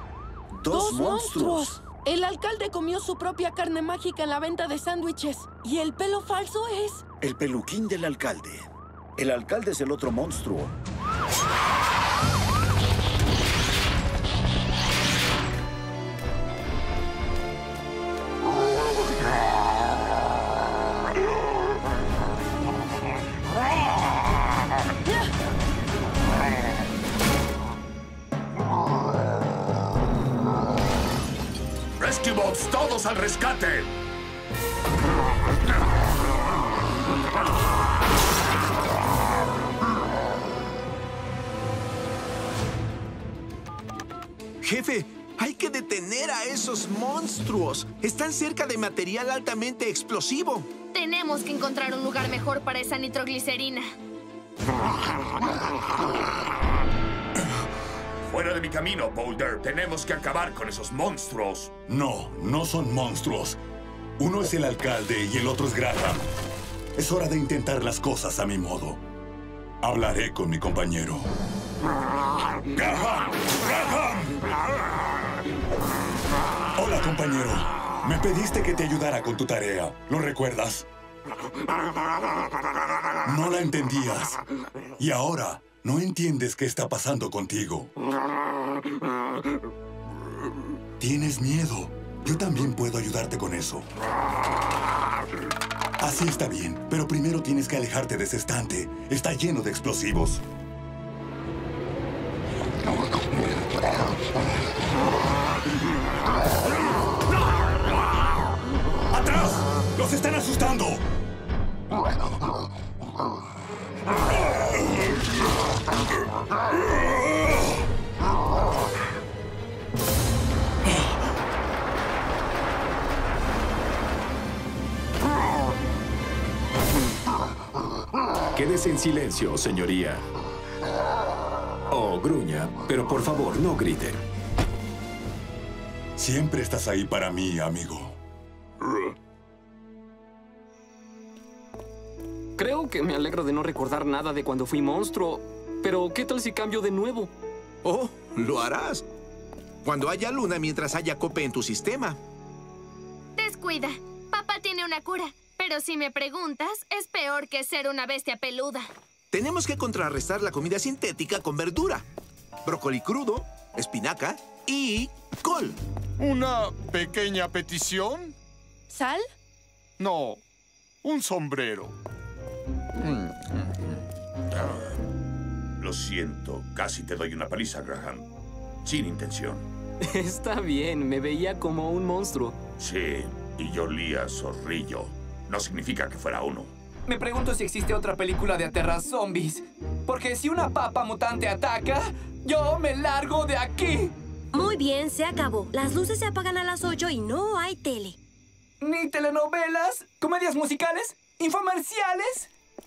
Dos, monstruos. El alcalde comió su propia carne mágica en la venta de sándwiches. ¿Y el pelo falso es? El peluquín del alcalde. El alcalde es el otro monstruo. Rescue Bots, todos al rescate. Jefe, hay que detener a esos monstruos. Están cerca de material altamente explosivo. Tenemos que encontrar un lugar mejor para esa nitroglicerina. Fuera de mi camino, Boulder. Tenemos que acabar con esos monstruos. No, no son monstruos. Uno es el alcalde y el otro es Graham. Es hora de intentar las cosas a mi modo. Hablaré con mi compañero. ¡Graham! ¡Graham! Hola, compañero. Me pediste que te ayudara con tu tarea. ¿Lo recuerdas? No la entendías. Y ahora no entiendes qué está pasando contigo. Tienes miedo. Yo también puedo ayudarte con eso. Así está bien, pero primero tienes que alejarte de ese estante. Está lleno de explosivos. ¡Atrás! ¡Los están asustando! Quédese en silencio, señoría. O gruña, pero por favor, no grite. Siempre estás ahí para mí, amigo. Creo que me alegro de no recordar nada de cuando fui monstruo. Pero, ¿qué tal si cambio de nuevo? Oh, lo harás. Cuando haya luna mientras haya cope en tu sistema. Descuida. Papá tiene una cura. Pero si me preguntas, es peor que ser una bestia peluda. Tenemos que contrarrestar la comida sintética con verdura. Brócoli crudo, espinaca y col. ¿Una pequeña petición? ¿Sal? No, un sombrero. Lo siento, casi te doy una paliza, Graham. Sin intención. Está bien, me veía como un monstruo. Sí, y yo olía zorrillo. No significa que fuera uno. Me pregunto si existe otra película de aterrar zombies. Porque si una papa mutante ataca, yo me largo de aquí. Muy bien, se acabó. Las luces se apagan a las 8 y no hay tele. Ni telenovelas, comedias musicales, infomerciales.